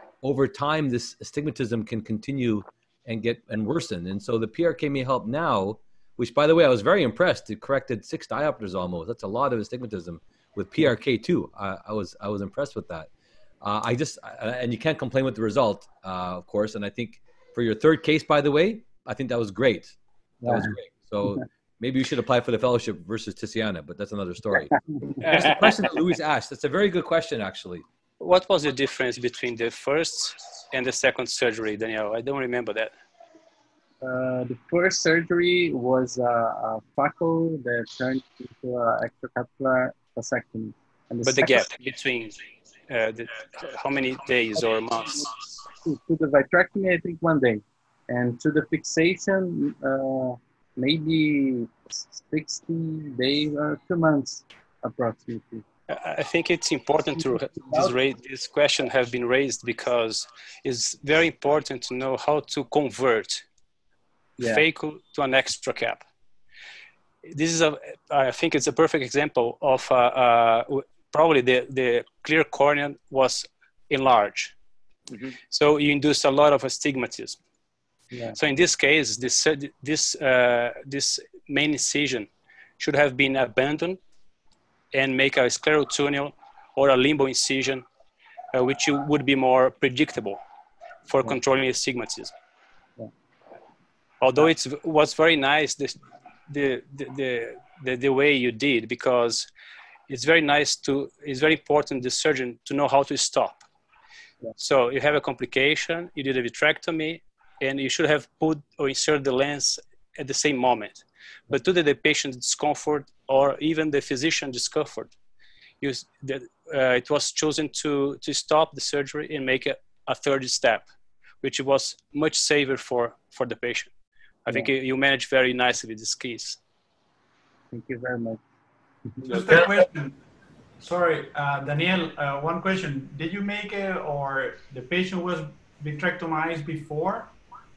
over time this astigmatism can continue and get and worsen. And so the PRK may help now, which by the way I was very impressed. It corrected six diopters almost. That's a lot of astigmatism with PRK too. I, I was I was impressed with that. Uh, I just uh, and you can't complain with the result, uh, of course. And I think for your third case, by the way, I think that was great. That was great. So maybe you should apply for the fellowship versus Tiziana, but that's another story. There's a question that Luis asked. That's a very good question, actually. What was the difference between the first and the second surgery, Daniel? I don't remember that. Uh, the first surgery was uh, a phaco that turned into an extracapsular facectomy. And But the gap between uh, the, how many days or months? To, to the vitrectomy, I think one day, and to the fixation, uh, maybe 60 days or two months approximately. I think it's important to this, this question have been raised because it's very important to know how to convert yeah. phaco to an extra cap. This is a, I think it's a perfect example of uh, uh, probably the, the clear cornea was enlarged. Mm -hmm. So you induce a lot of astigmatism. Yeah. So in this case, this, this, uh, this main incision should have been abandoned and make a sclerotunnel or a limbo incision, uh, which would be more predictable for yeah. controlling astigmatism. Yeah. Although it was very nice, this, the, the, the, the, way you did, because it's very nice to, it's very important, the surgeon, to know how to stop. Yeah. So you have a complication, you did a vitrectomy, and you should have put or insert the lens at the same moment. But due to the patient's discomfort or even the physician discomfort, use that, uh, it was chosen to, to stop the surgery and make a, a third step, which was much safer for, for the patient. I yeah. think you managed very nicely this case. Thank you very much. Just a question. Sorry, uh, Daniel, uh, one question. Did you make it or the patient was vitrectomized before?